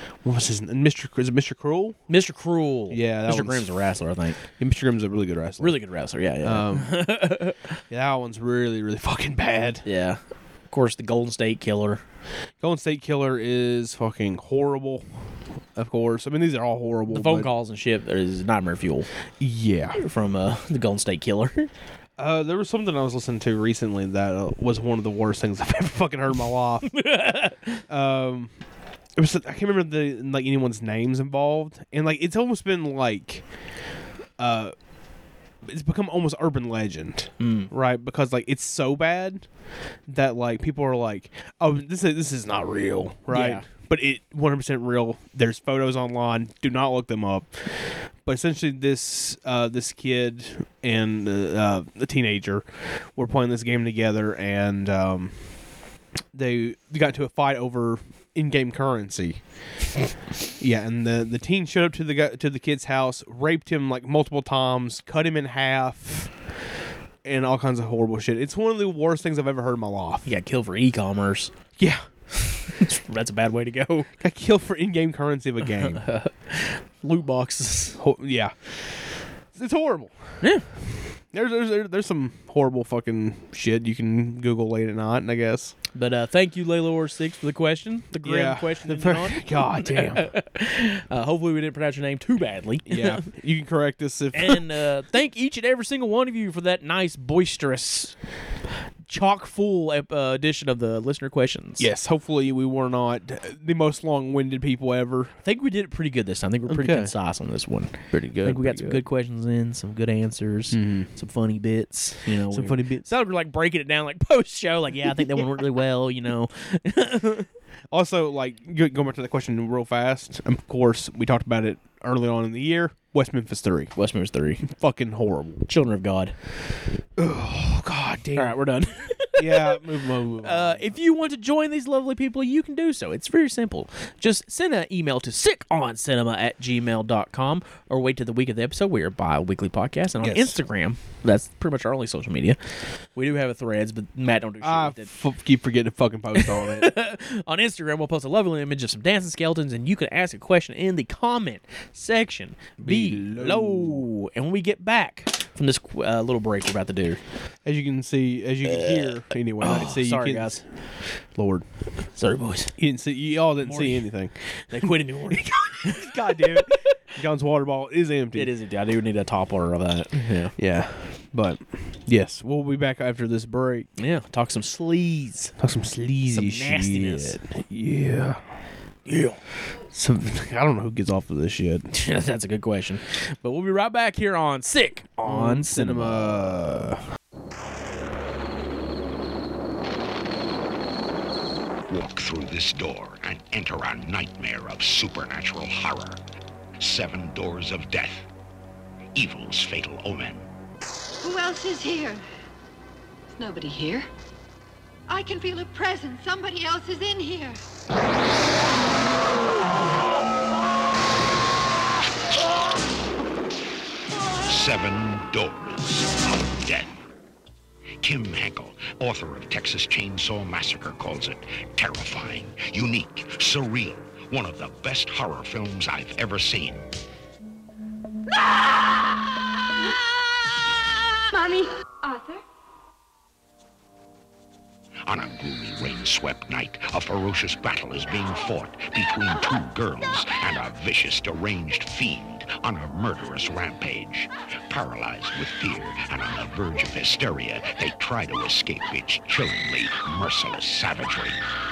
what was his name? Mr. Cr- Is it Mr. Cruel? Mr. Cruel. Yeah, that Mr. one's- Grimm's a wrestler, I think. Uh, Yeah, Mr. Grimm's a really good wrestler. Really good wrestler. Yeah, yeah, Um, yeah, that one's really, really fucking bad. yeah. Of course, the Golden State Killer. Golden State Killer is fucking horrible. Of course, I mean these are all horrible. The phone but- calls and shit is nightmare fuel yeah. from uh, the Golden State Killer. Uh, there was something I was listening to recently that uh, was one of the worst things I've ever fucking heard in my life. um, it was I can't remember the like anyone's names involved, and like it's almost been like, uh, it's become almost urban legend, Mm. right? Because like it's so bad that like people are like, oh, this is this is not real, right? Yeah. But it 100% real. There's photos online. Do not look them up. but essentially this uh, this kid and uh, uh, the teenager were playing this game together, and um, they got into a fight over in-game currency. yeah, and the the teen showed up to the gu- to the kid's house, raped him like multiple times, cut him in half. And all kinds of horrible shit. It's one of the worst things I've ever heard in my life. He got killed for e-commerce. Yeah. That's a bad way to go. Got killed for in game currency of a game. Loot boxes. Ho- yeah. It's- It's horrible. Yeah. There's, there's there- there's some horrible fucking shit you can Google late at night, I guess. But uh, thank you, Layla War Six, for the question. The Grimm question. that you got. God damn. Uh, hopefully, we didn't pronounce your name too badly. yeah. You can correct this if and uh, thank each and every single one of you for that nice, boisterous, chock full ep- uh, edition of the listener questions. Yes, hopefully we were not the most long-winded people ever. I think we did it pretty good this time. I think we're pretty Okay. concise on this one. Pretty good. Mm-hmm. I think we got some good questions in, some good answers, some funny bits. You know, we- bits. Sounded like breaking it down like post show. Like, yeah, I think that one worked really well. You know, Also, like go- going back to the question real fast. Of course, we talked about it early on in the year. West Memphis Three, Westminster Three, fucking horrible. Children of God. Oh God damn. All right, we're done. yeah, move on, move on. Uh, if you want to join these lovely people, you can do so. It's very simple. Just send an email to sickoncinema at gmail.com or wait to the week of the episode. We are bi weekly podcast. And on Yes. Instagram, that's pretty much our only social media. We do have a threads, but Matt don't do shit I with it. f- keep forgetting to fucking post on it. on Instagram, we'll post a lovely image of some dancing skeletons, and you can ask a question in the comment section below. And when we get back from this qu- uh, little break we're about to do, As you can see, as you can hear, anyway. I can see, you oh, sorry can, guys, Lord, sorry boys, you didn't see. You all didn't see anything. they quit in the morning. God damn it! John's water bottle is empty. it is empty. I do need a toppler of that. Yeah, Yeah, but yes, we'll be back after this break. yeah. Talk some sleaze. Talk some sleazy Some nastiness. shit. Yeah. Yeah. Some, I don't know who gets off of this shit. That's a good question. But we'll be right back here on Sick on Cinema. Uh, Walk through this door and enter a nightmare of supernatural horror. Seven doors of death. Evil's fatal omen. Who else is here? There's nobody here. I can feel a presence. Somebody else is in here. Seven doors of death. Kim Hankel, author of Texas Chainsaw Massacre, calls it terrifying, unique, surreal, one of the best horror films I've ever seen. Mommy. Arthur? On a gloomy, rain-swept night, a ferocious battle is being fought between two girls and a vicious, deranged fiend on a murderous rampage. Paralyzed with fear and on the verge of hysteria, they try to escape its chillingly merciless savagery.